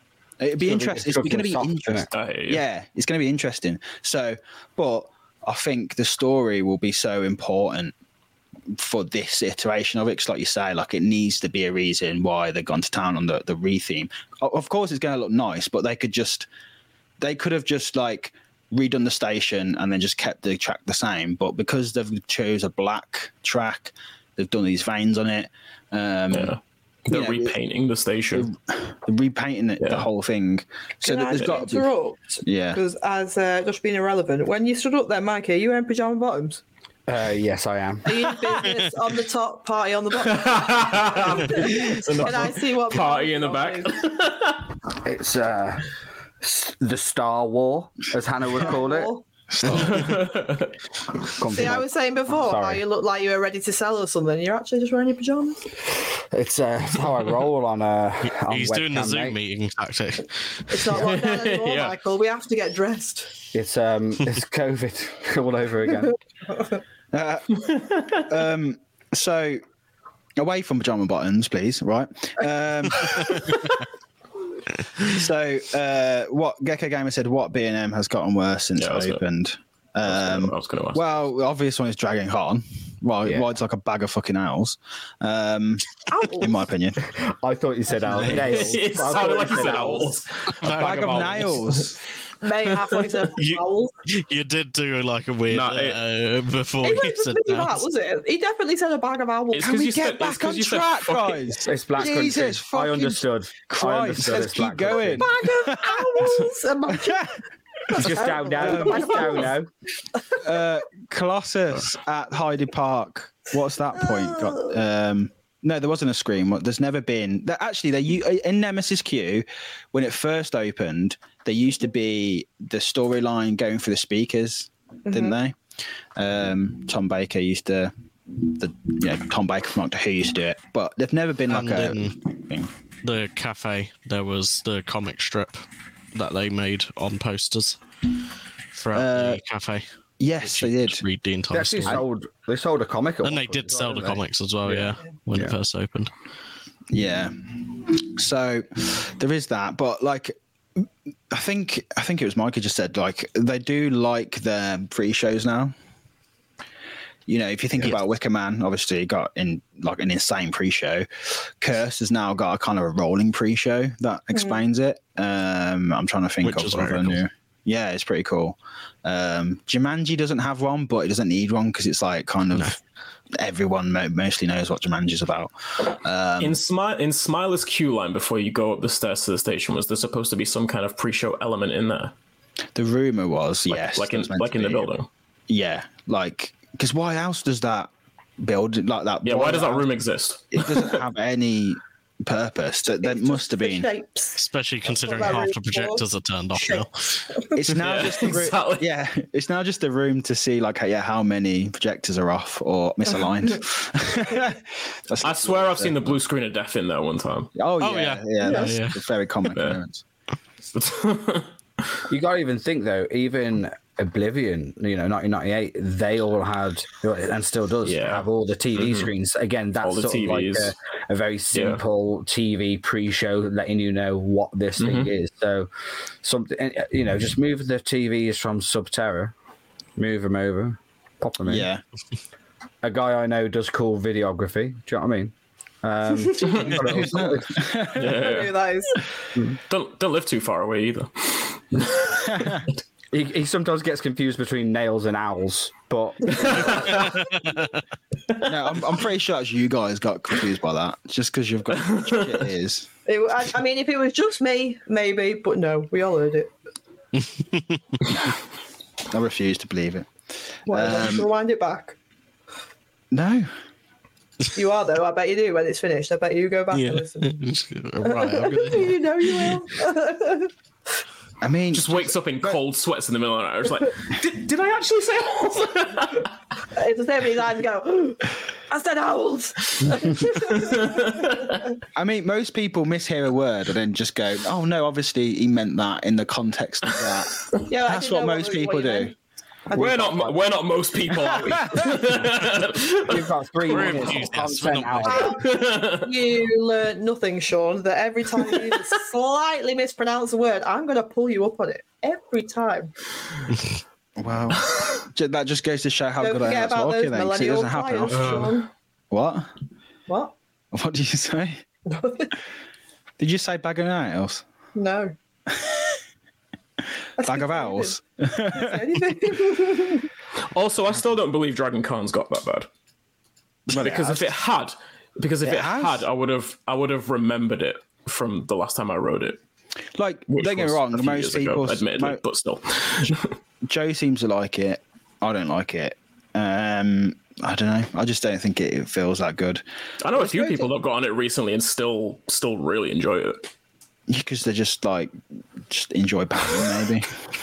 it'd be It's interesting. it's It's going to be soft, isn't it? interesting. I hear you. Yeah, it's going to be interesting. So, but I think the story will be so important for this iteration of it. 'cause like you say, like it needs to be a reason why they've gone to town on the the retheme. Of course, it's going to look nice, but they could just they could have just like redone the station and then just kept the track the same. But because they've chose a black track, they've done these veins on it. Um, yeah they're know, repainting the station they're repainting it, the whole thing. So Can that I there's just got to be, interrupt? yeah. Because as uh, just being irrelevant, when you stood up there, Mikey, are you wearing pajama bottoms? Uh, yes, I am. Are you in business on the top, party on the bottom? Can I see what party in the back It's uh, the Star War, as Hannah would call it. Come See, I was saying before how you look like you were ready to sell or something. You're actually just wearing your pajamas. It's, uh, it's how I roll on. Uh, on He's doing the Zoom mate. meeting tactic. It's not lockdown anymore, Yeah. Michael. We have to get dressed. It's um, it's COVID all over again. Uh, um, so away from pajama buttons, please. Right. Um, so uh, what Gecko Gamer said? What B and M has gotten worse since Yeah, I was it gonna- opened? I Um, was going to ask. well, the obvious one is Dragon Khan. Well, it Yeah. rides like a bag of fucking owls, um, Ow. in my opinion. I thought you said owl. nails. it sounded like you said owls. bag of nails. Mate, I thought he said You- You did do like a weird Nah, it- uh, before He you wasn't said really that, that. was it? He definitely said a bag of owls. It's Can 'cause we get said- it's back 'cause on you said track, fucking- guys? It's Black Jesus Country. I fucking understood. I Christ, understood. let's it's keep Black Country. going. bag of owls. Imagine. Just down now. Just down now. uh, Colossus at Heide Park. What's that point? Got, um, no, there wasn't a screen. There's never been. There, actually, they in Nemesis Q, when it first opened, there used to be the storyline going for the speakers, didn't they? Um, Tom Baker used to. The you know Tom Baker from Doctor Who used to do it, but they've never been like And a in thing. the cafe, there was the comic strip that they made on posters throughout Uh, the cafe. Yes, they did. read the They entire actually story. sold. They sold a comic. And they did sell the they? comics as well, yeah, when Yeah. it first opened. Yeah. So there is that, but like I think I think it was Mike who just said like they do like their pre-shows now. You know, if you think about Wicker Man, obviously got in like an insane pre-show. Curse has now got a kind of a rolling pre-show that explains it. Um, I'm trying to think Which of other cool. new. Yeah, it's pretty cool. Um, Jumanji doesn't have one, but it doesn't need one because it's like kind of everyone mostly knows what Jumanji's about. Um, in Smile in Smiler's queue line before you go up the stairs to the station, was there supposed to be some kind of pre-show element in there? The rumor was Like, yes, like in like in the building. Yeah, like because why else does that build like that? Yeah, why does that room exist? It doesn't have any purpose. That there It's must have been. shapes. Especially considering half the projectors are turned off now. It's now Yeah, just the room, exactly. yeah. It's now just a room to see like yeah how many projectors are off or misaligned. That's- I swear I've seen the blue screen of death in there one time. Oh, oh yeah, Oh, yeah, yeah. that's Yeah. a very common occurrence. You got to even think though, even Oblivion, you know, 1998, they all had and still does Yeah. have all the TV screens. Again, that's All the sort of like a, a very simple TV pre-show, letting you know what this thing is. So, something uh, you know, just move the TVs from Subterra, move them over, pop them in. Yeah, A guy I know does cool videography. Do you know what I mean? Um, Who's that? I don't know who that is. Don't don't live too far away either. he, he sometimes gets confused between nails and owls, but no, I'm, I'm pretty sure that's you guys got confused by that. Just because you've got shit ears. It, I, I mean, if it was just me, maybe, but no, we all heard it. I refuse to believe it. Whatever. Um, Rewind it back. No, You are though. I bet you do when it's finished. I bet you go back Yeah. and listen. right, I'm gonna, you know you will. I mean, Just wakes up in cold sweats in the middle of the night. I was like, did, did I actually say owls? It's the same many times you go. I said owls. I mean, most people mishear a word and then just go, "Oh no, obviously he meant that in the context of that." Yeah, That's didn't what most what- people what do. meant. We're not mo- we're not most people, are we? you've got 3 We're minutes of enthusiasts, we're content not out. You learn nothing, Sean. That every time you slightly mispronounce a word, I'm going to pull you up on it every time. Wow, Ju- that just goes to show how Don't good I am forget at about talking. those Then, 'cause it millennial doesn't happen flyers, often. Sean. What? What? What did you say? Did you say bag of nails? No. Bag of owls? Also, I still don't believe Dragon Khan's got that bad. Well, Because has. if it had, because if It it, had, I would have I would have remembered it from the last time I wrote it. like, which don't get me wrong, most years ago, people, admittedly, mo- but still. Joe seems to like it. I don't like it. Um, I don't know. I just don't think it, it feels that good I know a few great people that got on it recently and still still really enjoy it. Because they're just like just enjoy pain, maybe.